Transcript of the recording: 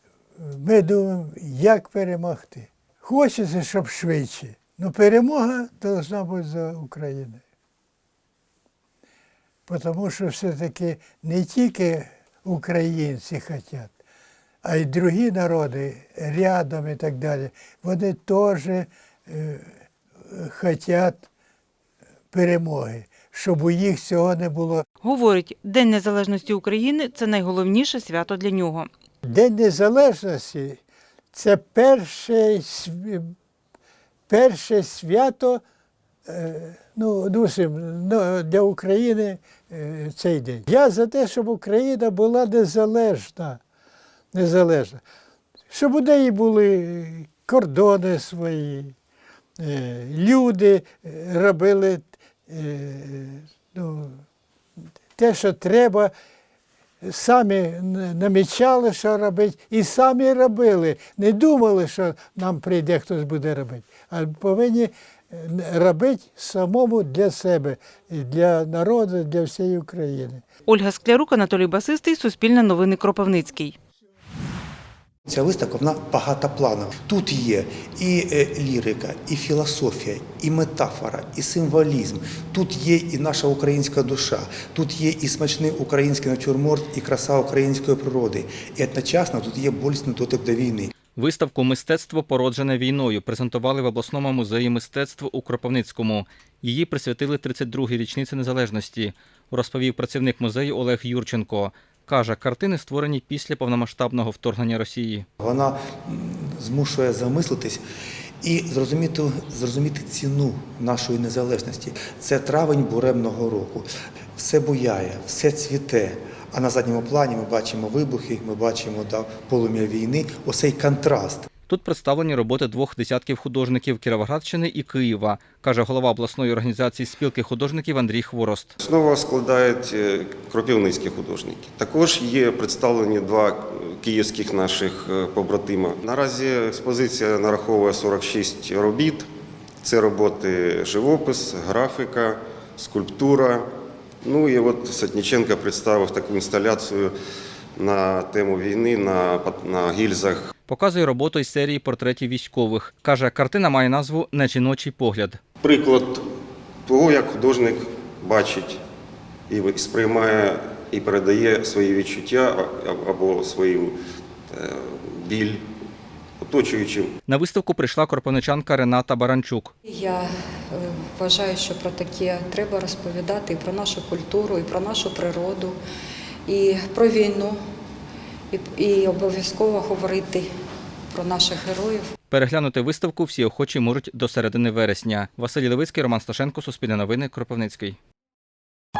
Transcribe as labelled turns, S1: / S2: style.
S1: ми думаємо, як перемогти. Хочеться, щоб швидше. але перемога повинна бути за Україною. Тому що все-таки не тільки українці хочуть, а й другі народи рядом і так далі. Вони теж е, хочуть перемоги, щоб у їх цього не було.
S2: Говорить, День Незалежності України – це найголовніше свято для нього.
S1: День Незалежності це перше, перше свято е, ну, ну, для України е, цей день. Я за те, щоб Україна була незалежна. незалежна. Щоб у неї були кордони свої, е, люди робили ну, те, що треба, самі намічали, що робити, і самі робили. Не думали, що нам прийде хтось буде робити, а повинні е, робити самому для себе, для народу, для всієї України.
S2: Ольга Склярук, Анатолій Басистий, Суспільне новини Кропивницький.
S3: Ця виставка вона багатопланова. Тут є і е, лірика, і філософія, і метафора, і символізм. Тут є і наша українська душа, тут є і смачний український натюрморт, і краса української природи. І одночасно тут є болісний дотик до війни.
S4: Виставку Мистецтво породжене війною презентували в обласному музеї мистецтв у Кропивницькому. Її присвятили 32-й річниці незалежності, розповів працівник музею Олег Юрченко. Каже, картини створені після повномасштабного вторгнення Росії.
S3: Вона змушує замислитись і зрозуміти, зрозуміти ціну нашої незалежності. Це травень буремного року. Все буяє, все цвіте. А на задньому плані ми бачимо вибухи, ми бачимо да, полум'я війни. Оцей контраст.
S4: Тут представлені роботи двох десятків художників Кіровоградщини і Києва, каже голова обласної організації спілки художників Андрій Хворост.
S5: Основу складають е, кропивницькі художники. Також є представлені два київських наших е, побратима. Наразі експозиція нараховує 46 робіт. Це роботи живопис, графіка, скульптура. Ну і от Сатніченко представив таку інсталяцію на тему війни на, на гільзах
S4: Показує роботу із серії портретів військових. Каже, картина має назву Нечіночий погляд.
S5: приклад того, як художник бачить і сприймає і передає свої відчуття або свою е, біль оточуючим.
S4: На виставку прийшла кропивничанка Рената Баранчук.
S6: Я е, вважаю, що про таке треба розповідати і про нашу культуру, і про нашу природу, і про війну, і, і обов'язково говорити про наших героїв.
S4: Переглянути виставку всі охочі можуть до середини вересня. Василь Левицький, Роман Сташенко, Суспільне новини, Кропивницький.